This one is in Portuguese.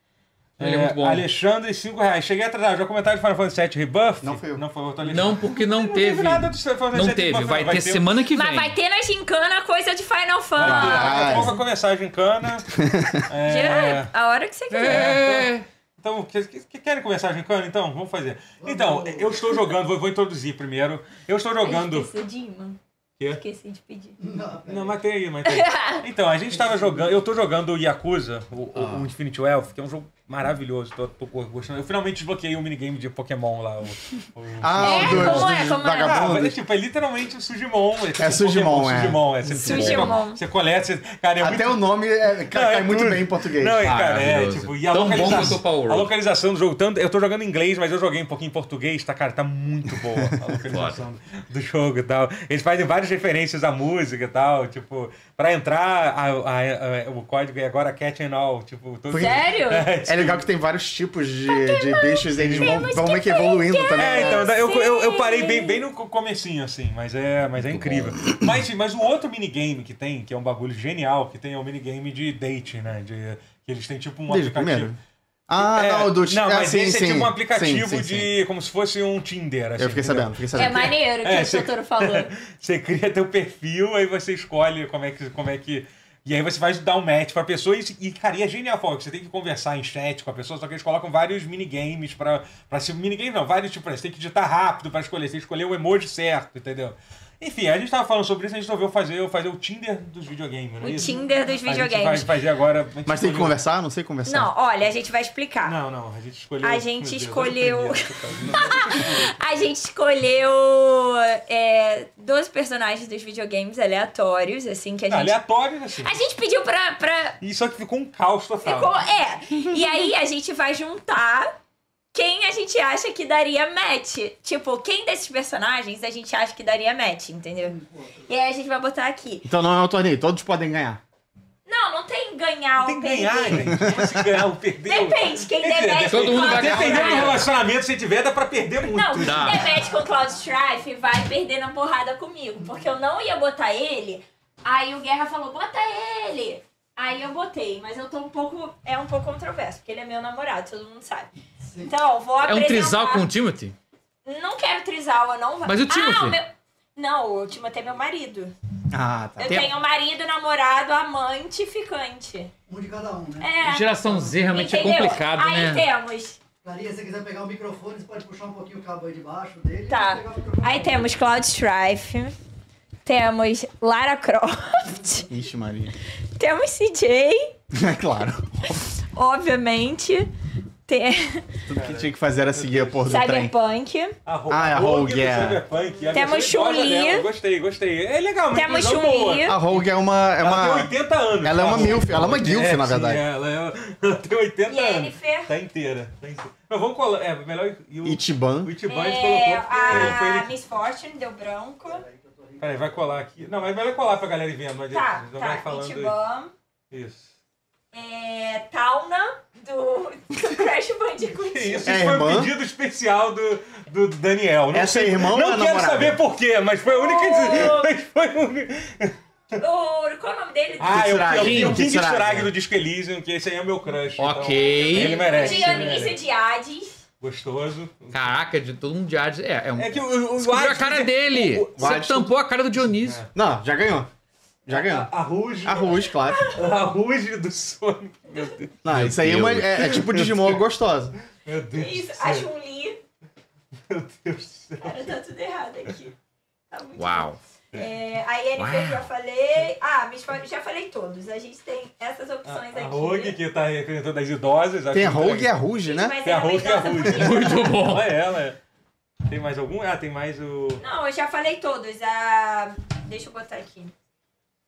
É, Alexandre, 5 reais. Cheguei atrasado. Já comentário de Final Fantasy VII Rebuff? Não foi eu. Não foi o outro Alexandre. Não, porque não, teve teve. nada do Final Fantasy Não VII teve, Rebuff, vai não. um ter semana que Mas vem. vai ter na gincana coisa de Final Daqui a pouco Fantasy. vai começar a gincana. Já, a hora que você quiser. É. Então, que, que- querem começar a gincana? Então, vamos fazer. Então, eu estou jogando, vou, vou introduzir primeiro. Eu estou jogando. Esqueci de ir, mano. Quê? Esqueci de pedir. Não, mas tem aí, mas tem aí. Então, a gente tava jogando. Eu tô jogando o Yakuza, o, o- Ah. o Infinite Wealth, que é um jogo maravilhoso. Tô, tô gostando. Eu finalmente desbloqueei o minigame de Pokémon lá. O, o- Ah, É? dos- Como é? dos Como é? vagabundos. Ah, mas é tipo, é literalmente o Sugimon. É, tipo É Sugimon, Pokémon, é. Sugimon, é. Você, Sugimon. Você coleta. Você, cara, é Até muito... o nome é, cai, Não, é cai muito tudo. bem em português. Não, e, cara, é, Maravilhoso. tipo, e a Tão bom quanto o localização, Power a World. localização do jogo, tanto, eu tô jogando em inglês, mas eu joguei um pouquinho em português, tá, cara, tá muito boa a localização do, do jogo e tal. Eles fazem várias referências à música e tal, tipo, pra entrar, a- a- a- o código é agora catch and all, tipo... Todo... Sério? É, É legal que tem vários tipos de, de bichos e eles vão, Temos vão que meio que evoluindo também. É, então, eu, Sim. eu, eu parei bem, bem no comecinho, assim, mas é, mas é incrível. Mas, enfim, mas o outro minigame que tem, que é um bagulho genial, que tem é o minigame de date, né? De, que eles têm tipo um Desde o aplicativo. primeiro? Ah, não, do É, Não, ah, mas sim, esse sim, é tipo um sim, aplicativo sim, sim. de. como se fosse um Tinder. assim, Eu fiquei entendeu? sabendo, fiquei É maneiro que É, o você- Sotoro falou. Você cria teu perfil, aí você escolhe como é que. Como é que e aí você vai dar um match pra pessoa e, e cara, e é genial, porque você tem que conversar em chat com a pessoa, só que eles colocam vários minigames pra, pra se... Minigame não, vários, tipo, você tem que digitar rápido pra escolher, você tem que escolher o emoji certo, entendeu? Enfim, a gente tava falando sobre isso, a gente resolveu fazer, fazer o Tinder dos videogames, não é O isso? Tinder A dos gente vai videogames. fazer agora... a gente Mas tem que escolheu- conversar? Não sei conversar. tipo- Não, olha, a gente vai explicar. Não, não, a gente escolheu... A gente meu Deus, escolheu- olha o primeiro, cara. A gente escolheu é, 12 personagens dos videogames aleatórios, assim, que a gente. Aleatórios, assim. A gente pediu pra. pra... E só que ficou um caos total. Ficou. É. E aí a gente vai juntar quem a gente acha que daria match. Tipo, quem desses personagens a gente acha que daria match, entendeu? E aí a gente vai botar aqui. Então não é um torneio, todos podem ganhar. Não, não tem ganhar né? ou perder. gente. Se ganhar ou perder... Depende, quem Quer dizer, der match depende- com Cloud Dependendo do Strife. relacionamento que você tiver, dá pra perder muito. Não, quem der match com Cloud Strife vai perder na porrada comigo. Porque eu não ia botar ele. Aí o Guerra falou, bota ele! Aí eu botei, mas eu tô um pouco. É um pouco controverso, porque ele é meu namorado, todo mundo sabe. Então, vou É apresentar... um trisal com o Timothy? Não quero trisal, eu não... Mas o Timothy? Ah, o meu... Não, o Timothy é meu marido. Ah, tá. Eu tenho marido, namorado, amante e ficante. Um de cada um, né? É. Geração Z realmente é Entendeu? complicado, Aí né? temos. Clarinha, se você quiser pegar o microfone, você pode puxar um pouquinho o cabo aí de baixo dele. Tá. Aí temos Cloud Strife. Temos Lara Croft. Ixi, Maria. Temos CJ, É claro. obviamente. Tem... Tudo que tinha que fazer era seguir a porra do trem. Cyberpunk. Ah, é a Rogue, do é. Cyberpunk. a Temos versão idosa Chun-Li. dela, Gostei, gostei. É legal, mas Temos não boa. Chun-Li. A Rogue é uma. É uma Ela tem 80 anos. Ela é uma tá, Rogue. MILF, ela é uma guilf, É, na sim, verdade. Ela, é- ela tem 80 anos. Tá inteira. Tá inteira. Mas vamos colar. É, melhor. E o Ichiban. o Ichiban a gente É, colocou. porque foi a ele- Miss Fortune deu branco. Peraí, vai colar aqui. Não, mas melhor colar pra galera ir vendo. Não adianta. Tá, Não vai tá. falando. Ichiban. Isso. É, Tauna, do, do Crash Bandicoot. Isso foi um pedido especial do, do Daniel. Não É Essa sei- é irmã ou Não é quero namorada? saber porquê, mas foi a única. Oh. Mas foi a única. O, qual é o nome dele? Ah, eu, eu, King eu, o King Tsuragi. Tsuragi do Disco Elysium, que esse aí é o meu crush. Ok. Então, ele merece. ele Dionísio merece. de Hades. Gostoso. Caraca, de todo mundo de Hades. É, é um. É que o, o, o Descobriu a Hades- cara dele. o- o Você Hades- tampou a cara do Dionísio. Não, já ganhou. Já ganhou. Ah. A Ruge. A Ruge, claro. A Ruge do Sonic. Meu Deus. Não, isso aí é, uma- é- é tipo Digimon gostosa. Meu Deus. Isso, do a céu. Chun-Li. Meu Deus do céu. Cara, tá tudo errado aqui. Tá muito Uau. É, a Yennefer Uau. já falei. Ah, Miss Fortune, já falei todos. A gente tem essas opções A aqui. Rogue, que tá representando as idosas. acho Tem a que- Rogue e a Ruge, né? Mas Tem a ela é Rogue e a idosa Ruge. bonita. Muito bom. Ela é, ela é. Tem mais algum? Ah, tem mais o... Não, eu já falei todos. A... Deixa eu botar aqui.